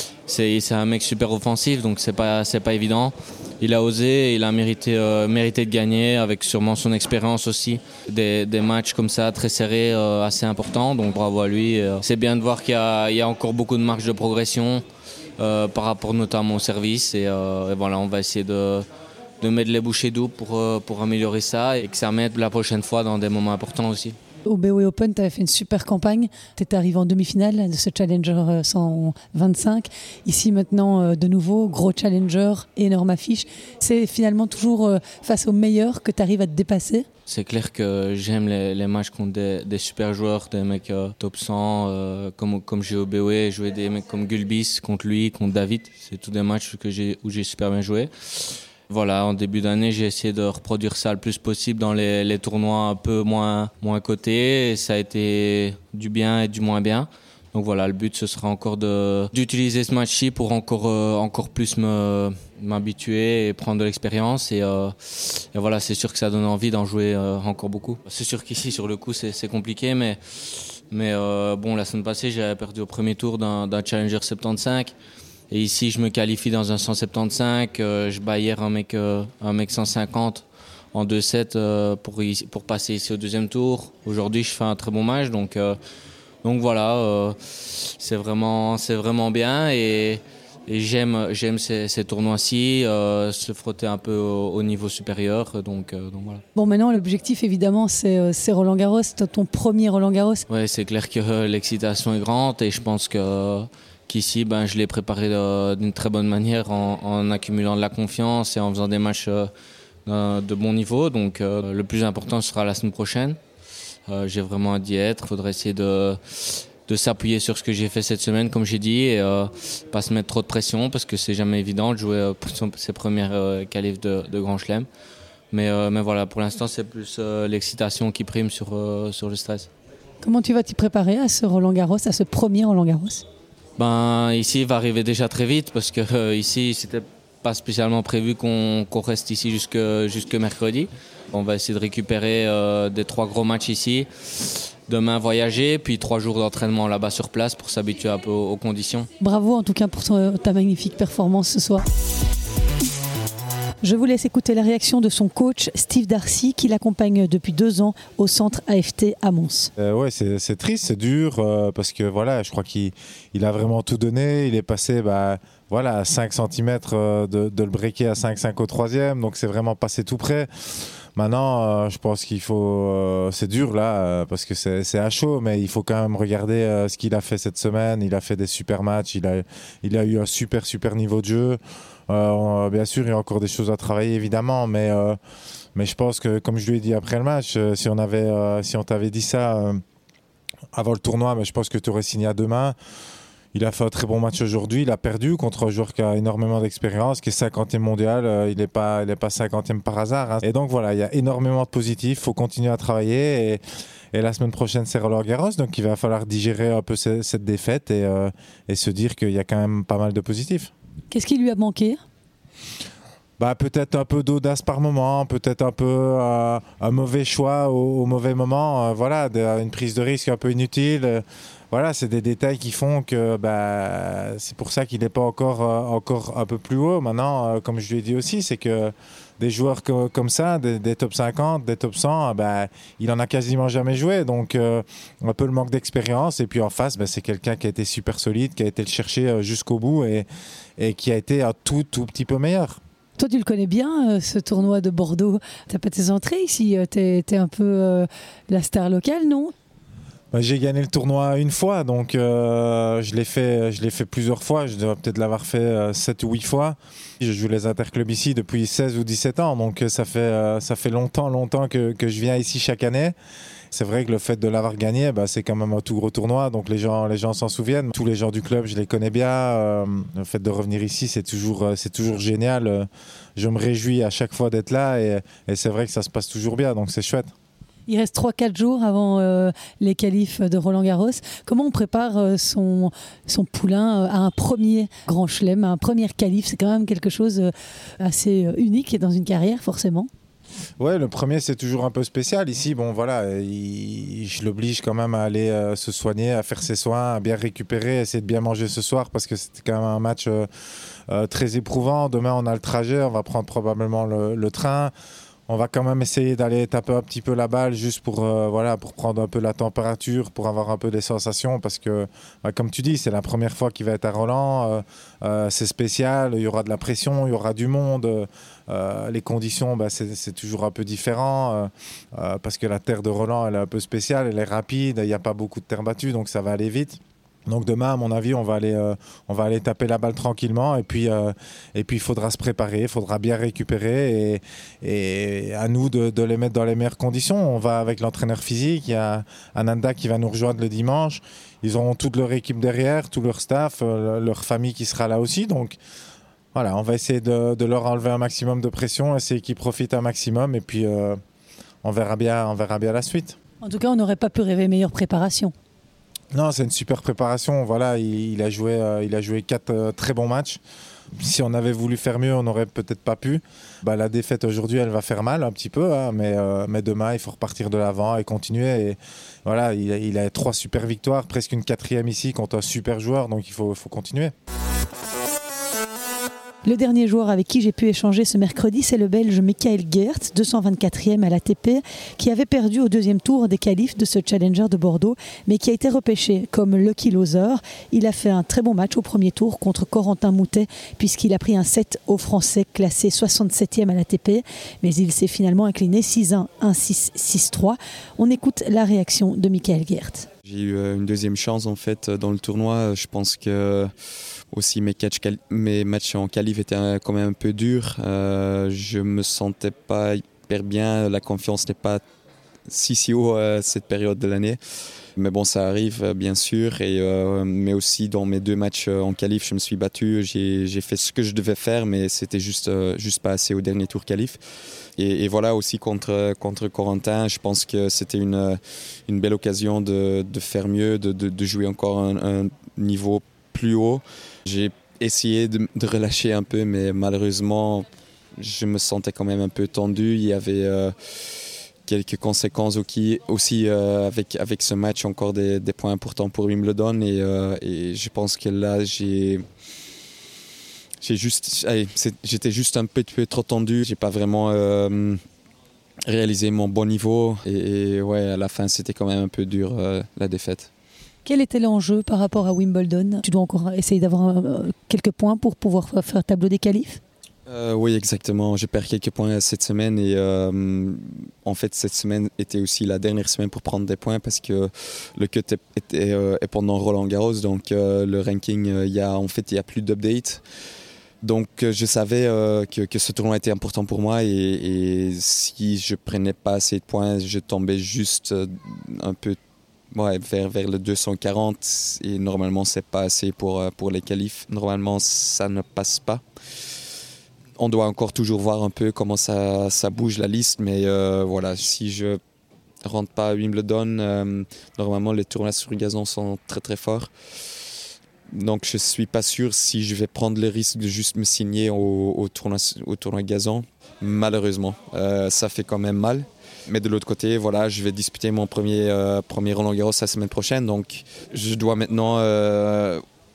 c'est, c'est un mec super offensif, donc c'est pas, c'est pas évident il a osé, il a mérité, euh, mérité de gagner avec sûrement son expérience aussi. Des, matchs comme ça très serrés, euh, assez importants, donc bravo à lui. Euh, c'est bien de voir qu'il y, a encore beaucoup de marge de progression par rapport notamment au service. Et, voilà, on va essayer de, mettre les bouchées doux pour, pour améliorer ça et que ça mette la prochaine fois dans des moments importants aussi. Au BOE Open, tu avais fait une super campagne. Tu étais arrivé en demi-finale de ce Challenger 125. Ici, maintenant, euh, de nouveau, gros Challenger, énorme affiche. C'est finalement toujours euh, face aux meilleurs que tu arrives à te dépasser c'est clair que j'aime les, matchs contre des, super joueurs, des mecs euh, top 100, comme, comme j'ai au BOE, jouer des mecs comme Gulbis contre lui, contre David. C'est tous des matchs où j'ai super bien joué. Voilà, en début d'année, j'ai essayé de reproduire ça le plus possible dans les, tournois un peu moins, moins cotés. Ça a été du bien et du moins bien. Donc voilà, le but ce sera encore d'utiliser ce match-ci pour encore euh, encore plus m'habituer et prendre de l'expérience euh, et, voilà, c'est sûr que ça donne envie d'en jouer euh, encore beaucoup. C'est sûr qu'ici sur le coup c'est compliqué, mais mais bon la semaine passée j'avais perdu au premier tour d'un Challenger 75. Et ici, je me qualifie dans un 175. Euh, je bats hier un mec, euh, un mec 150 en 2-7 euh, pour, pour passer ici au deuxième tour. Aujourd'hui, je fais un très bon match. Donc, donc voilà, c'est vraiment, vraiment bien. Et, j'aime, j'aime ces, tournois-ci, se frotter un peu au, niveau supérieur. Donc, donc voilà. Bon, maintenant, l'objectif, évidemment, c'est, Roland Garros, ton premier Roland Garros. Oui, c'est clair que l'excitation est grande et je pense que Ici, ben, je l'ai préparé d'une très bonne manière en, accumulant de la confiance et en faisant des matchs euh, de bon niveau. Donc euh, le plus important sera la semaine prochaine. Euh, j'ai vraiment hâte d'y être. Il faudrait essayer de, s'appuyer sur ce que j'ai fait cette semaine, comme j'ai dit, et pas se mettre trop de pression parce que c'est jamais évident de jouer ses premières qualifs de, de Grand Chelem. Mais, mais voilà, pour l'instant, c'est plus l'excitation qui prime sur, sur le stress. Comment tu vas t'y préparer à ce Roland Garros, à ce premier Roland Garros ben, ici, il va arriver déjà très vite parce que euh, ici, c'était pas spécialement prévu qu'on reste ici jusque, jusque mercredi. On va essayer de récupérer euh, des trois gros matchs ici. Demain, voyager, puis trois jours d'entraînement là-bas sur place pour s'habituer un peu aux, conditions. Bravo en tout cas pour ta magnifique performance ce soir. Je vous laisse écouter la réaction de son coach Steve Darcy qui l'accompagne depuis deux ans au centre AFT à Mons. Euh, ouais, c'est triste, c'est dur euh, parce que voilà, je crois qu'il a vraiment tout donné. Il est passé bah, voilà, à 5 cm euh, de, le breaker à 5-5 au troisième, donc c'est vraiment passé tout près. Maintenant, euh, je pense qu'il faut. c'est dur là parce que c'est à chaud, mais il faut quand même regarder ce qu'il a fait cette semaine. Il a fait des super matchs. Il a, il a eu un super super niveau de jeu. Euh, bien sûr, il y a encore des choses à travailler, évidemment, mais, euh, mais je pense que, comme je lui ai dit après le match, euh, si on, avait, si t'avait dit ça avant le tournoi, mais je pense que tu aurais signé à demain. Il a fait un très bon match aujourd'hui. Il a perdu contre un joueur qui a énormément d'expérience, qui est 50e mondial. il n'est pas, pas 50e par hasard. Hein. Et donc voilà, il y a énormément de positifs. Il faut continuer à travailler. Et, et, la semaine prochaine, c'est Roland Garros. Donc il va falloir digérer un peu cette, défaite et, et se dire qu'il y a quand même pas mal de positifs. Qu'est-ce qui lui a manqué? Bah, peut-être un peu d'audace par moment, peut-être un peu euh, un mauvais choix au, mauvais moment. Euh, voilà, une prise de risque un peu inutile. Voilà, c'est des détails qui font que bah, c'est pour ça qu'il n'est pas encore, encore un peu plus haut. Maintenant, comme je lui ai dit aussi, c'est que des joueurs comme ça, des, top 50, des top 100, bah, il en a quasiment jamais joué. Donc, un peu le manque d'expérience. Et puis en face, bah, c'est quelqu'un qui a été super solide, qui a été le chercher jusqu'au bout et, qui a été un tout, tout petit peu meilleur. Toi, tu le connais bien, euh, ce tournoi de Bordeaux. Tu pas tes entrées ici. Euh, tu es, un peu euh, la star locale, non? Bah, J'ai gagné le tournoi une fois, donc je l'ai fait, je fait plusieurs fois. Je dois peut-être l'avoir fait 7 ou 8 fois. Je joue les interclubs ici depuis 16 ou 17 ans, donc ça fait, ça fait longtemps, longtemps que, que je viens ici chaque année c'est vrai que le fait de l'avoir gagné, bah, c'est quand même un tout gros tournoi, donc les gens, les gens s'en souviennent. Tous les gens du club, je les connais bien. Euh, le fait de revenir ici, c'est toujours, euh, c'est toujours génial. Euh, je me réjouis à chaque fois d'être là et, c'est vrai que ça se passe toujours bien, donc c'est chouette. Il reste 3-4 jours avant les qualifs de Roland Garros. Comment on prépare son, son poulain à un premier grand chelem, à un premier qualif? C'est quand même quelque chose assez unique dans une carrière, forcément. Ouais, le premier c'est toujours un peu spécial. Ici, bon voilà, je l'oblige quand même à aller euh, se soigner, à faire ses soins, à bien récupérer, essayer de bien manger ce soir parce que c'était quand même un match euh, euh, très éprouvant. Demain on a le trajet, on va prendre probablement le train on va quand même essayer d'aller taper un petit peu la balle juste pour, euh, voilà, pour prendre un peu la température, pour avoir un peu des sensations. Parce que, bah, comme tu dis, c'est la première fois qu'il va être à Roland. Euh, euh, c'est spécial, il y aura de la pression, il y aura du monde. les conditions, bah, c'est toujours un peu différent. parce que la terre de Roland, elle est un peu spéciale, elle est rapide, il n'y a pas beaucoup de terre battue, donc ça va aller vite. Donc demain, à mon avis, on va aller, euh, on va aller taper la balle tranquillement et puis, euh, et puis il faudra se préparer, il faudra bien récupérer et, à nous de, les mettre dans les meilleures conditions. On va avec l'entraîneur physique, il y a Ananda qui va nous rejoindre le dimanche. Ils auront toute leur équipe derrière, tout leur staff, euh, leur famille qui sera là aussi. Donc voilà, on va essayer de, de leur enlever un maximum de pression, essayer qu'ils profitent un maximum et puis on, verra bien, on verra bien la suite. En tout cas, on n'aurait pas pu rêver meilleure préparation. Non, c'est une super préparation. Voilà, il, a joué, euh, il a joué quatre euh, très bons matchs. Si on avait voulu faire mieux, on n'aurait peut-être pas pu. Bah, la défaite aujourd'hui, elle va faire mal un petit peu, hein, mais, euh, mais demain, il faut repartir de l'avant et continuer. Voilà, il, il, a trois super victoires, presque une quatrième ici contre un super joueur, donc il faut, faut continuer. Le dernier joueur avec qui j'ai pu échanger ce mercredi, c'est le Belge Michael Geert, 224e à l'ATP, qui avait perdu au deuxième tour des qualifs de ce Challenger de Bordeaux, mais qui a été repêché comme Lucky Loser. Il a fait un très bon match au premier tour contre Corentin Moutet, puisqu'il a pris un 7 au Français classé 67e à l'ATP, mais il s'est finalement incliné 6-1, 1-6, 6-3. On écoute la réaction de Michael Geert. J'ai eu euh, une deuxième chance en fait dans le tournoi. Je pense que aussi mes, mes matchs en qualif étaient quand même un peu durs. Euh, je me sentais pas hyper bien, la confiance n'est pas si si haut à cette période de l'année. Mais bon, ça arrive euh, bien sûr. Et, euh, mais aussi dans mes deux matchs euh, en qualif, je me suis battu. J'ai fait ce que je devais faire, mais c'était juste, juste pas assez au dernier tour qualif. Et, voilà aussi contre, contre Corentin, je pense que c'était une, une belle occasion de, de faire mieux, de, de, jouer encore un, un niveau plus haut. J'ai essayé de, relâcher un peu, mais malheureusement, je me sentais quand même un peu tendu. Il y avait quelques conséquences aussi, euh, avec, avec ce match, encore des, points importants pour Wimbledon. Et, euh, et je pense que là, j'ai. Juste, j'étais juste un peu, trop tendu. J'ai pas vraiment réalisé mon bon niveau et, ouais, à la fin, c'était quand même un peu dur la défaite. Quel était l'enjeu par rapport à Wimbledon? Tu dois encore essayer d'avoir euh, quelques points pour pouvoir faire tableau des qualifs? Euh, oui, exactement. Je perds quelques points cette semaine et euh, en fait cette semaine était aussi la dernière semaine pour prendre des points parce que le cut était, pendant Roland Garros, donc le ranking, il y a en fait il y a plus d'update. Donc je savais que, ce tournoi était important pour moi et, si je prenais pas assez de points, je tombais juste un peu vers, vers le 240 et normalement c'est pas assez pour, euh, pour les qualifs. Normalement ça ne passe pas. On doit encore toujours voir un peu comment ça, bouge la liste, mais euh, voilà, si je rentre pas à Wimbledon, euh, normalement les tournois sur gazon sont très très forts. Donc je suis pas sûr si je vais prendre le risque de juste me signer au, tournoi, gazon. Malheureusement, euh, ça fait quand même mal. Mais de l'autre côté, voilà, je vais disputer mon premier, premier Roland Garros la semaine prochaine. Donc je dois maintenant